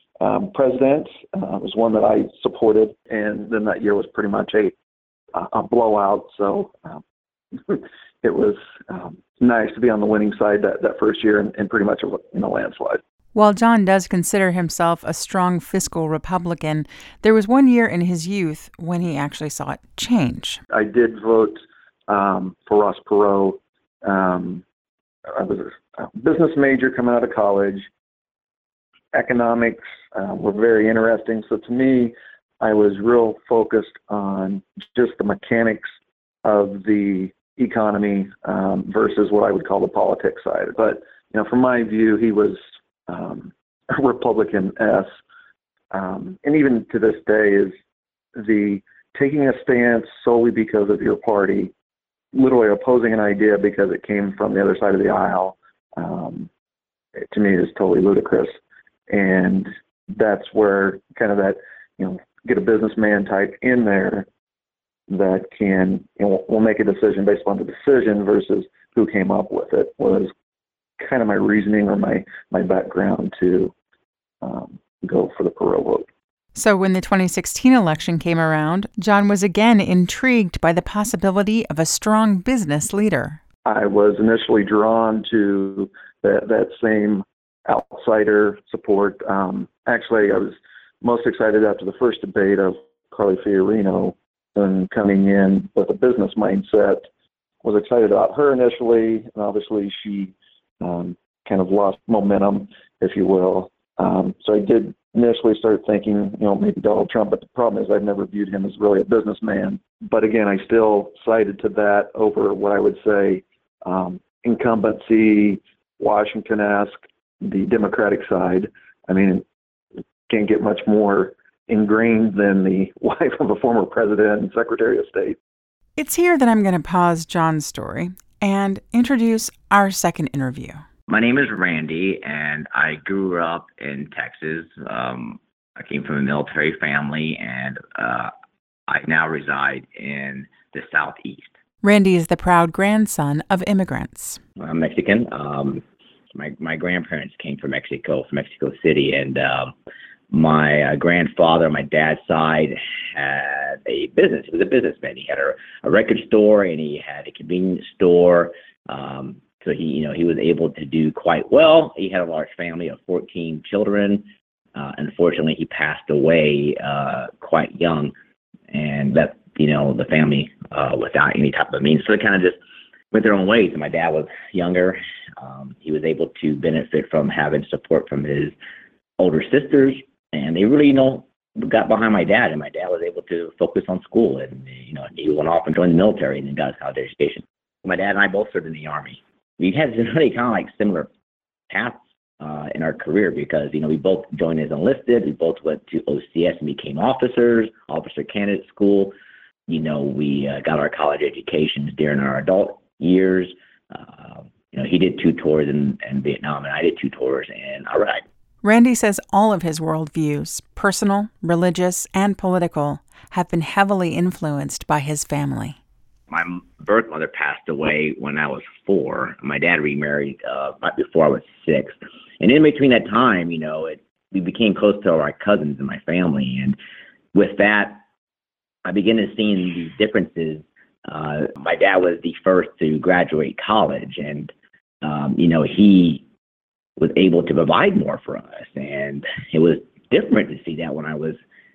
um, president. Uh, was one that I supported, and then that year was pretty much a a blowout. So um, it was um, nice to be on the winning side that, that first year and, and pretty much a, in a landslide. While John does consider himself a strong fiscal Republican, there was one year in his youth when he actually saw it change. I did vote um, for Ross Perot. Um, I was a business major coming out of college. Economics uh, were very interesting. So to me, I was real focused on just the mechanics of the economy um, versus what I would call the politics side. But you know, from my view, he was um, a Republican S, um, and even to this day is the taking a stance solely because of your party literally opposing an idea because it came from the other side of the aisle, um, to me is totally ludicrous. And that's where kind of that, you know, get a businessman type in there that can, you know, will make a decision based on the decision versus who came up with it was kind of my reasoning or my, my background to um, go for the Perot vote. So, when the 2016 election came around, John was again intrigued by the possibility of a strong business leader. I was initially drawn to that, that same outsider support. Um, actually, I was most excited after the first debate of Carly Fiorina and coming in with a business mindset. Was excited about her initially, and obviously she um, kind of lost momentum, if you will. Um, so I did initially start thinking, you know, maybe Donald Trump, but the problem is I've never viewed him as really a businessman. But again, I still cited to that over what I would say um, incumbency, Washington esque, the Democratic side. I mean, can't get much more ingrained than the wife of a former president and Secretary of State. It's here that I'm going to pause John's story and introduce our second interview. My name is Randy, and I grew up in Texas. Um, I came from a military family, and uh, I now reside in the Southeast. Randy is the proud grandson of immigrants. I'm Mexican. Um, my my grandparents came from Mexico, from Mexico City, and uh, my uh, grandfather, my dad's side, had a business. He was a businessman. He had a, a record store and he had a convenience store. Um, so he, you know, he was able to do quite well. He had a large family of 14 children. Uh, unfortunately, he passed away uh, quite young, and left, you know, the family uh, without any type of means. So they kind of just went their own ways. And my dad was younger. Um, he was able to benefit from having support from his older sisters and they really, you know, got behind my dad, and my dad was able to focus on school, and you know, he went off and joined the military and then got his college education. My dad and I both served in the army. We had really kind of like similar paths uh, in our career because you know we both joined as enlisted. We both went to OCS and became officers, officer candidate school. You know, we uh, got our college educations during our adult years. Uh, you know, he did two tours in, in Vietnam, and I did two tours in Iraq. Randy says all of his worldviews, personal, religious, and political, have been heavily influenced by his family. My birth mother passed away when I was four. My dad remarried uh, right before I was six. And in between that time, you know, it, we became close to our cousins in my family. And with that, I began to see these differences. Uh, my dad was the first to graduate college, and um, you know he was able to provide more for us. And it was different to see that when I was